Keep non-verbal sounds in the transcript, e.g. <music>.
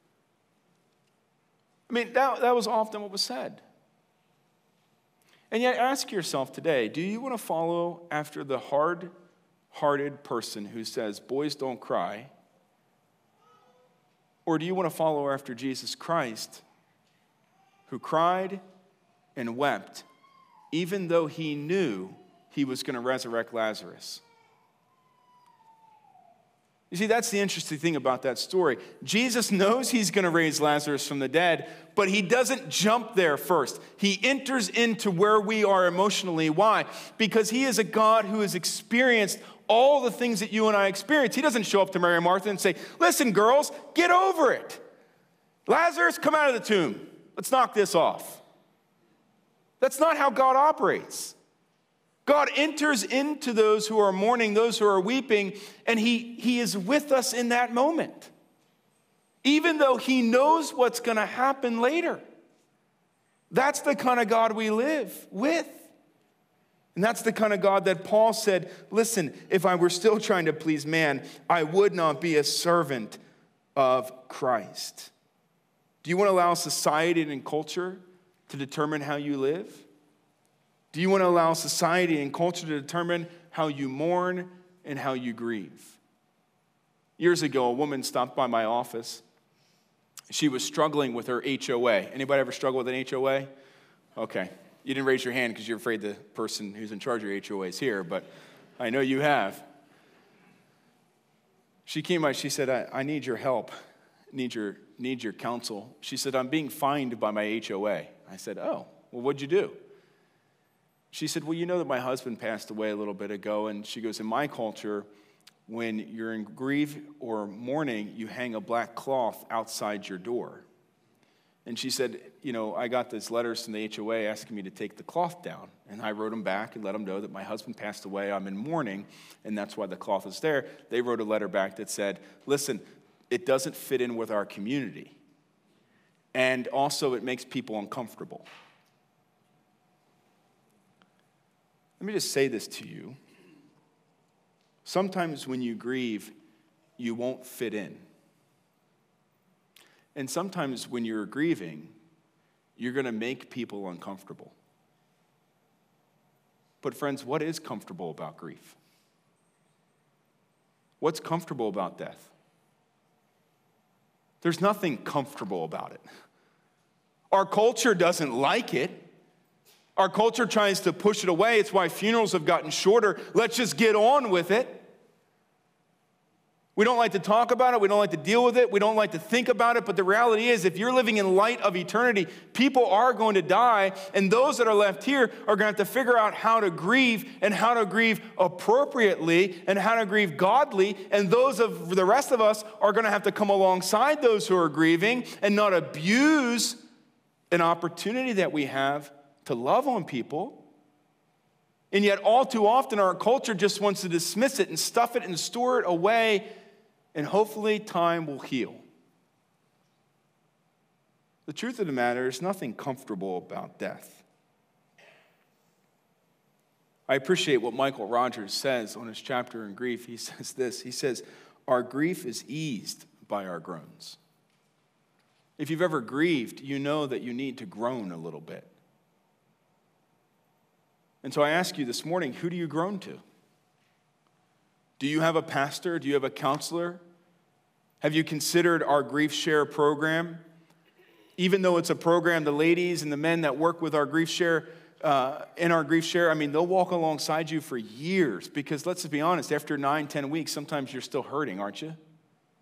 I mean, that, that was often what was said. And yet, ask yourself today do you want to follow after the hard hearted person who says, Boys don't cry? Or do you want to follow after Jesus Christ, who cried and wept, even though he knew he was going to resurrect Lazarus? You see, that's the interesting thing about that story. Jesus knows he's going to raise Lazarus from the dead, but he doesn't jump there first. He enters into where we are emotionally. Why? Because he is a God who has experienced all the things that you and I experience. He doesn't show up to Mary and Martha and say, Listen, girls, get over it. Lazarus, come out of the tomb. Let's knock this off. That's not how God operates. God enters into those who are mourning, those who are weeping, and he, he is with us in that moment, even though He knows what's going to happen later. That's the kind of God we live with. And that's the kind of God that Paul said, listen, if I were still trying to please man, I would not be a servant of Christ. Do you want to allow society and culture to determine how you live? Do you want to allow society and culture to determine how you mourn and how you grieve? Years ago, a woman stopped by my office. She was struggling with her HOA. Anybody ever struggle with an HOA? Okay. You didn't raise your hand because you're afraid the person who's in charge of your HOA is here, but I know you have. She came by, she said, I, I need your help, need your, need your counsel. She said, I'm being fined by my HOA. I said, Oh, well, what'd you do? She said, Well, you know that my husband passed away a little bit ago. And she goes, In my culture, when you're in grief or mourning, you hang a black cloth outside your door. And she said, You know, I got these letters from the HOA asking me to take the cloth down. And I wrote them back and let them know that my husband passed away. I'm in mourning, and that's why the cloth is there. They wrote a letter back that said, Listen, it doesn't fit in with our community. And also, it makes people uncomfortable. Let me just say this to you. Sometimes when you grieve, you won't fit in. And sometimes when you're grieving, you're going to make people uncomfortable. But, friends, what is comfortable about grief? What's comfortable about death? There's nothing comfortable about it. Our culture doesn't like it. Our culture tries to push it away. It's why funerals have gotten shorter. Let's just get on with it. We don't like to talk about it. We don't like to deal with it. We don't like to think about it. But the reality is, if you're living in light of eternity, people are going to die. And those that are left here are going to have to figure out how to grieve and how to grieve appropriately and how to grieve godly. And those of the rest of us are going to have to come alongside those who are grieving and not abuse an opportunity that we have to love on people. And yet, all too often, our culture just wants to dismiss it and stuff it and store it away and hopefully time will heal. The truth of the matter is nothing comfortable about death. I appreciate what Michael Rogers says on his chapter in grief. He <laughs> says this He says, Our grief is eased by our groans. If you've ever grieved, you know that you need to groan a little bit. And so I ask you this morning who do you groan to? Do you have a pastor? Do you have a counselor? Have you considered our Grief Share program? Even though it's a program, the ladies and the men that work with our Grief Share, uh, in our Grief Share, I mean, they'll walk alongside you for years because let's be honest, after nine, ten weeks, sometimes you're still hurting, aren't you?